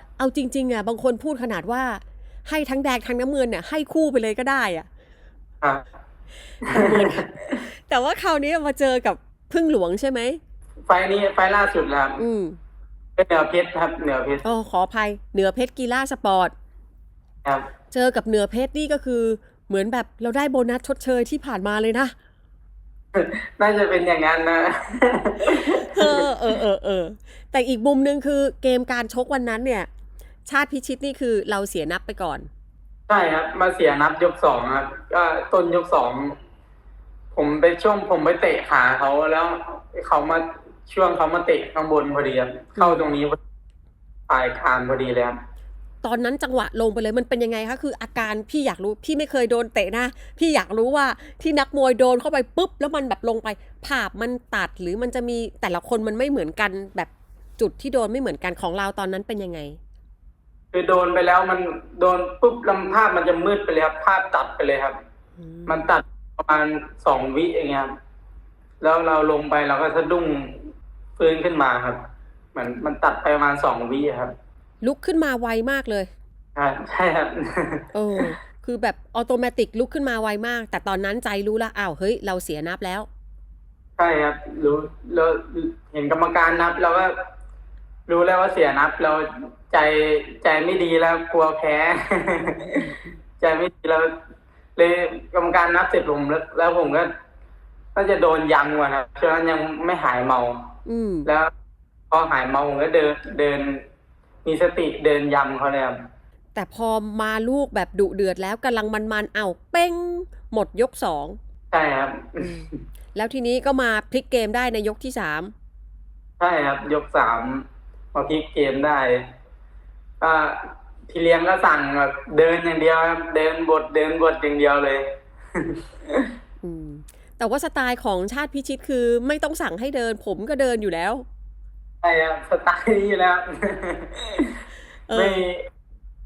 เอาจริง ๆอะบางคนพูดขนาดว่า ให้ทั้งแดงทั้งน้ำเงินเนี่ยให้คู่ไปเลยก็ได้อะครับแต่ว่าคราวนี้มาเจอกับพึ่งหลวงใช่ไหมไฟล์นี้ไฟล์ล่าสุดแล้วครับอืมเป็นเหนือเพชรครับเหนือเพชรโอ้ขออภัยเหนือเพชรกีฬาสปอร์ตครับเจอกับเหนือเพชรนี่ก็คือเหมือนแบบเราได้โบนัสชดเชยที่ผ่านมาเลยนะน่าจะเป็นอย่างนั้นนะเออเออเออเออแต่อีกมุมหนึ่งคือเกมการชกวันนั้นเนี่ย ชาติพิชิตนี่คือเราเสียนับไปก่อน ใช่ครับ มาเสียนับยกสองครับก็ต้นยกสองผมไปช่วงผมไปเตะขาเขาแล้วเขามาช่วงเขามาเตะข้างบนพอดีครับเข้าตรงนี้ปลายคางพอดีเลยครับตอนนั้นจังหวะลงไปเลยมันเป็นยังไงคะคืออาการพี่อยากรู้พี่ไม่เคยโดนเตะนะ พี่อยากรู้ว่าที่นักมวยโดนเข้าไปปุ๊บ แล้วมันแบบลงไปภาพมันตัดหรือมันจะมีแต่ละคนมันไม่เหมือนกันแบบจุดที่โดนไม่เหมือนกันของเราตอนนั้นเป็นยังไง คือโดนไปแล้วมันโดนปุ๊บลำภาพมันจะมืดไปเลยครับ ภาพตัดไปเลยครับออืมมันตัดประมาณสองวิอย่างเงี้ยครับ แล้วเราลงไปเราก็สะดุ้งฟื้นขึ้นมาครับเหมือนมันตัดไปประมาณสองวิครับ ลุกขึ้นมาไวมากเลยใช่ใช่ครับเออคือแบบออโตเมติกลุกขึ้นมาไวมาก แต่ตอนนั้นใจรู้ละอ้าวเฮ้ย เราเสียนับแล้ว ใช่ครับ รู้เราเห็นกรรมการนับเราก็ รู้แล้วว่าเสียนับเราใจใจไม่ดีแล้วกลัวแพ้ ใจไม่ดีแล้วเลยกรรมการนับเสร็จผมแล้วแล้วผมก็น่าจะโดนยำก่อนครับช่วงนั้นยังไม่หายเมา อืมแล้ว พอหายเมาผมก็เดินเดิน มีสติเดินยำเขาเลยครับแต่พอมาลูกแบบดุเดือดแล้วกำลังมันๆเอาวเป้งหมดยกสองใช่ครับแล้วทีนี้ก็มาพลิกเกมได้ในยกที่สามใช่ครับ ยกสาม มาพลิกเกมได้ก็พี่เลี้ยงก็สั่งแบบเดินอย่างเดียวครับเดินบทเดินบทอย่างเดียวเลยอืมแต่ว่าสไตล์ของชาติพิชิตคือไม่ต้องสั่งให้เดิน ผมก็เดินอยู่แล้วใช่ครับสไตล์นี้แล้วเออไม่